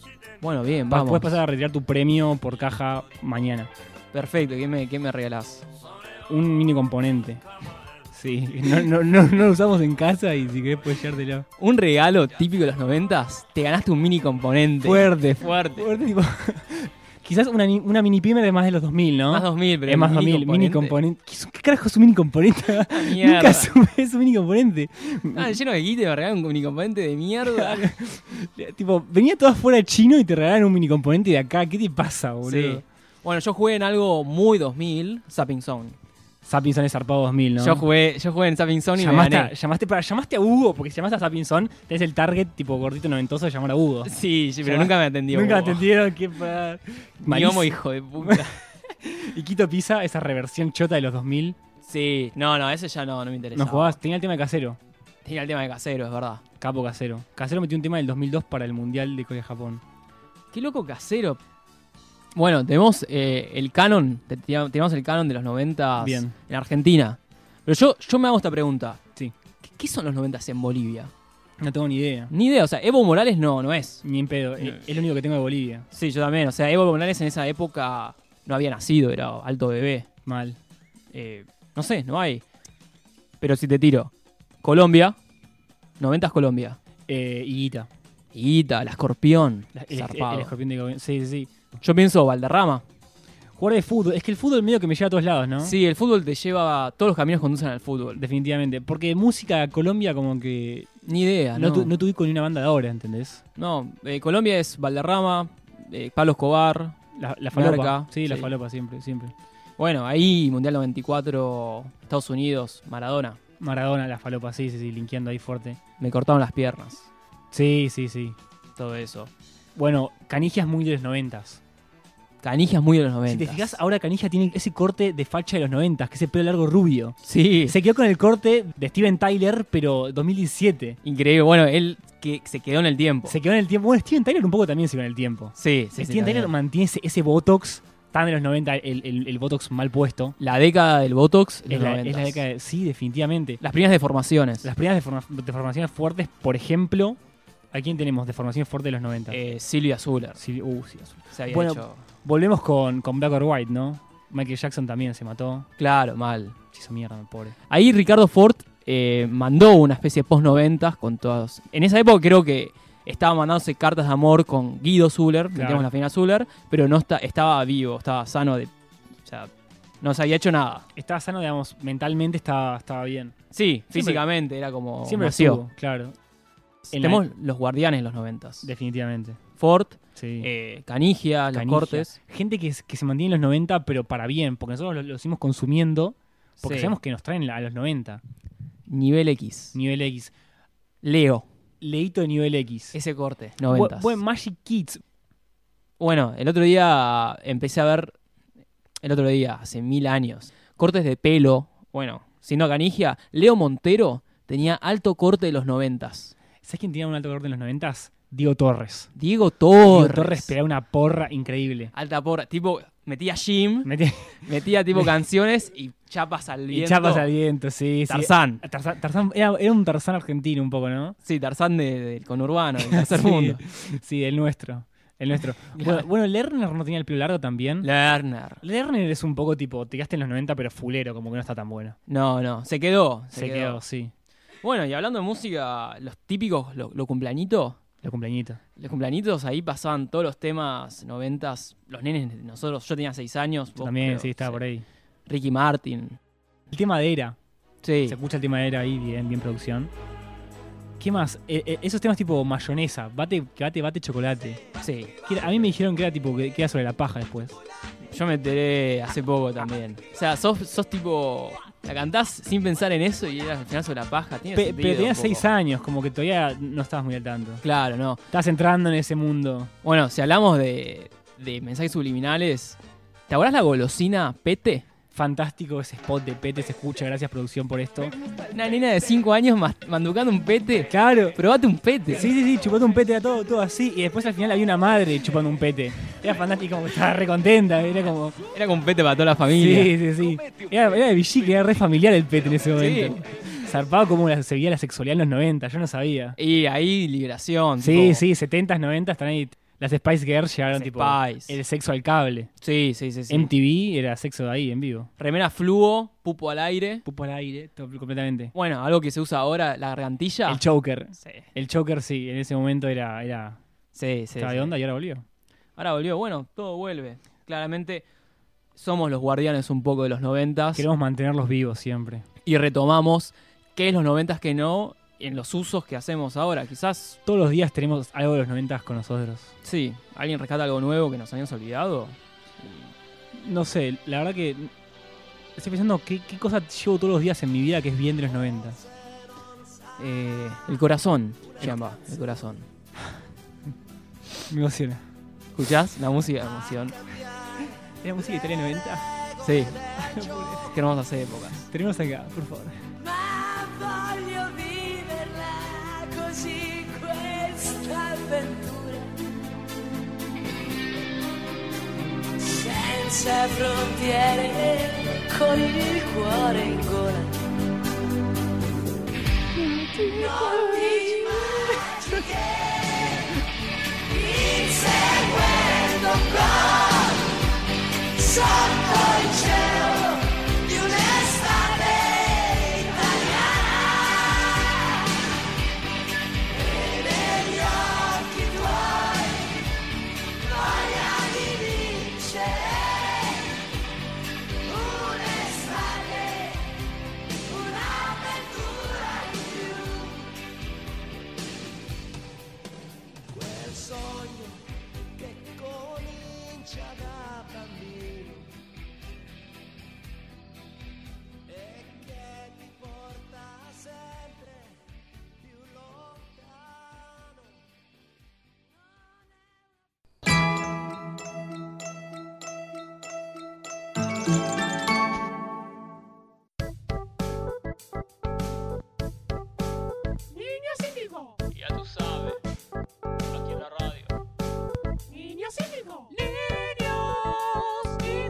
Bueno, bien, Vas- vamos. Puedes pasar a retirar tu premio por caja mañana. Perfecto, ¿qué me, qué me regalás? Un mini componente. Sí, no, no, no, no lo usamos en casa y si querés puedes llevártelo. Un regalo típico de los noventas, te ganaste un mini componente. Fuerte, fuerte. Fuerte. tipo, Quizás una, ni- una mini pyme de más de los 2000, ¿no? Más 2000, pero es más 2000, mini componente. ¿Qué, es- qué carajo es un mini componente? Nunca supe es un mini componente. Ah, lleno de guite, me regalaron un mini componente de mierda. Tipo, venía toda fuera chino y te regalaron un mini componente de acá. ¿Qué te pasa, boludo? sí. Sí. Bueno, yo jugué en algo muy 2000, Zapping Zone. Sapinson es zarpado 2000, ¿no? Yo jugué, yo jugué en Zapping Zone y me Llamaste, a, gané. llamaste, para, llamaste a Hugo, porque si llamaste a Sapinson, tenés el target tipo gordito noventoso de llamar a Hugo. Sí, sí, pero Llamaste- nunca me atendió. Nunca bobo. entendieron qué pa- Miomo, Malísimo. hijo de puta. Y Quito Pisa, esa reversión chota de los 2000. Sí, no, no, ese ya no, no me interesa. No jugabas, tenía el tema de Casero. Tenía el tema de casero, es verdad. Capo Casero. Casero metió un tema del 2002 para el Mundial de Corea-Japón. Qué loco casero. Bueno, tenemos eh, el canon, te- te- tenemos el canon de los 90 Bien. en Argentina. Pero yo, yo me hago esta pregunta. Sí. ¿Qué, qué son los 90 en Bolivia? No tengo ni idea. Ni idea, o sea, Evo Morales no, no es. Ni en pedo. No. Eh, Es lo único que tengo de Bolivia. Sí, yo también, o sea, Evo Morales en esa época no había nacido, era alto bebé. Mal. Eh, no sé, no hay. Pero si te tiro, Colombia, 90 Colombia. Eh, Higuita. Ita, la escorpión, La- El, el- zarpado. el escorpión de Gavión. Sí, sí, sí. Yo pienso Valderrama. Jugar de fútbol. Es que el fútbol medio que me lleva a todos lados, ¿no? Sí, el fútbol te lleva, todos los caminos conducen al fútbol. Definitivamente. Porque música Colombia como que Ni idea, no, ¿no? tu- no tuve con ni una banda de ahora, ¿entendés? No, eh, Colombia es Valderrama, eh, Pablo Escobar. La, la falopa. Merca. Sí, la Sí. falopa siempre, siempre. Bueno, ahí Mundial 94, Estados Unidos, Maradona. Maradona, la falopa, sí, sí, sí, linkeando ahí fuerte. Me cortaron las piernas, Sí, sí, sí. todo eso. Bueno, Canigia es muy de los noventas. Canija es muy de los 90. Si te fijas, ahora Canija tiene ese corte de facha de los 90, que ese pelo largo rubio. Sí. Se quedó con el corte de Steven Tyler, pero 2017. Increíble. Bueno, él que se quedó en el tiempo. Se quedó en el tiempo. Bueno, Steven Tyler un poco también se quedó en el tiempo. Sí, sí, sí, Steven Tyler también. mantiene ese, ese botox tan de los 90, el, el- el botox mal puesto. La década del Botox, Es los la, es la 90s. década de- sí, definitivamente. Las primeras deformaciones. Las primeras deforma- deformaciones fuertes, por ejemplo, ¿a quién tenemos deformaciones fuertes de los 90? Eh, Silvia Zuller. Sí, uh, sí, azul. Se había Bueno. hecho. Volvemos con, con Black or White, ¿no? Michael Jackson también se mató. Claro, mal. Se hizo mierda, el pobre. Ahí Ricardo Ford eh, mandó una especie de post noventas con todas. En esa época creo que estaba mandándose cartas de amor con Guido Zuller, Claro. metemos la final Zuller, pero no está, estaba vivo, estaba sano de. O sea, no se había hecho nada. Estaba sano, digamos, mentalmente estaba, estaba bien. Sí, físicamente era como. Siempre nació. estuvo, claro. En la- Tenemos los guardianes de los noventas. Definitivamente. Ford, Sí. eh, Canigia, los Canigia. cortes. Gente que, es- que se mantiene en los 90, pero para bien, porque nosotros lo, lo seguimos consumiendo, porque Sí. sabemos que nos traen la- a los 90. Nivel X. Nivel X. Leo. Leito de nivel X. Ese corte. Bu- Noventas. buen Magic Kids. Bueno, el otro día empecé a ver, el otro día, hace mil años, cortes de pelo. Bueno, siendo canigia, Leo Montero tenía alto corte de los noventas. ¿Sabes quién tenía un alto corte en los 90? Diego Torres. Diego Diego Torres. Torres pegaba una porra increíble. Alta porra. Tipo, metía gym, Metía- metía tipo canciones y chapas al Y viento. chapas al viento, sí. sí. Tarzán. Tarzán- Tarzán- era, era un Tarzán argentino un poco, ¿no? Sí, Tarzán de- del conurbano, del tercer Sí. mundo. Sí, el nuestro. El nuestro. bueno, bueno, Lerner no tenía el pelo largo también. Lerner. Lerner es un poco tipo, te quedaste en los 90 pero fulero, como que no está tan bueno. No, no, se quedó. Se, Se quedó. quedó, sí. Bueno, y hablando de música, los típicos, los lo cumpleañitos. Los cumpleañitos. Los cumpleañitos ahí pasaban todos los temas noventas, los nenes de nosotros, yo tenía seis años, Yo vos también, creo, sí, estaba por ahí. Ricky Martin. El tema de Era. Sí. Se escucha el tema de Era ahí, bien, bien producción. ¿Qué más? Eh, eh, esos temas tipo mayonesa, bate, que bate, bate chocolate. sí. Que era- a mí me dijeron que era tipo, que queda sobre la paja después. Yo me enteré hace poco también. O sea, sos, sos tipo. La cantás sin pensar en eso y eras al final sobre la paja. Tiene Pe- sentido pero un tenías poco. 6 años, como que todavía no estabas muy al tanto. Claro, no. Estabas entrando en ese mundo. Bueno, si hablamos de, de mensajes subliminales, ¿te acuerdas la golosina Pete? Fantástico ese spot de Pete, se escucha, gracias producción por esto. Una nena de 5 años mas- manducando un pete. Claro. Probate un pete. Sí, sí, sí, chupando un pete era todo, todo así. Y después al final había una madre chupando un pete. Era fantástico, como que estaba re contenta. Era como. Era con pete para toda la familia. Sí, sí, sí. Era, era de Villique, era re familiar el pete en ese momento. Zarpado como la- se veía la sexualidad en los 90, yo no sabía. Y ahí liberación. Sí, Eh, tipo, sí, 70s, 90s, están ahí. Las Spice Girls llegaron tipo. Spice. El sexo al cable. Sí, sí, sí. sí. MTV era sexo de ahí, en vivo. Remera fluo, pupo al aire. Pupo al aire, todo- completamente. Bueno, algo que se usa ahora, la gargantilla. El choker. sí, El choker, sí, en ese momento era. era sí, sí. estaba sí. de onda y ahora volvió. Ahora volvió. Bueno, todo vuelve. Claramente somos los guardianes un poco de los noventas Queremos mantenerlos vivos siempre. y retomamos qué es los noventas que no en los usos que hacemos ahora. Quizás, Todos los días tenemos algo de los 90 con nosotros. sí, alguien rescata algo nuevo que nos habíamos olvidado. No sé, la verdad que estoy pensando qué, qué cosa llevo todos los días en mi vida que es bien de los 90. Eh, el corazón, llama, el corazón. Me emociona. ¿Escuchás la música de emoción? ¿Era música de Italia 90? Sí. Qué hermosas épocas. Tenemos acá, por favor. Ma voglio viverla così questa avventura. Senza frontiere, con il cuore in gola. Notti magiche, inseguendo un gol. Sotto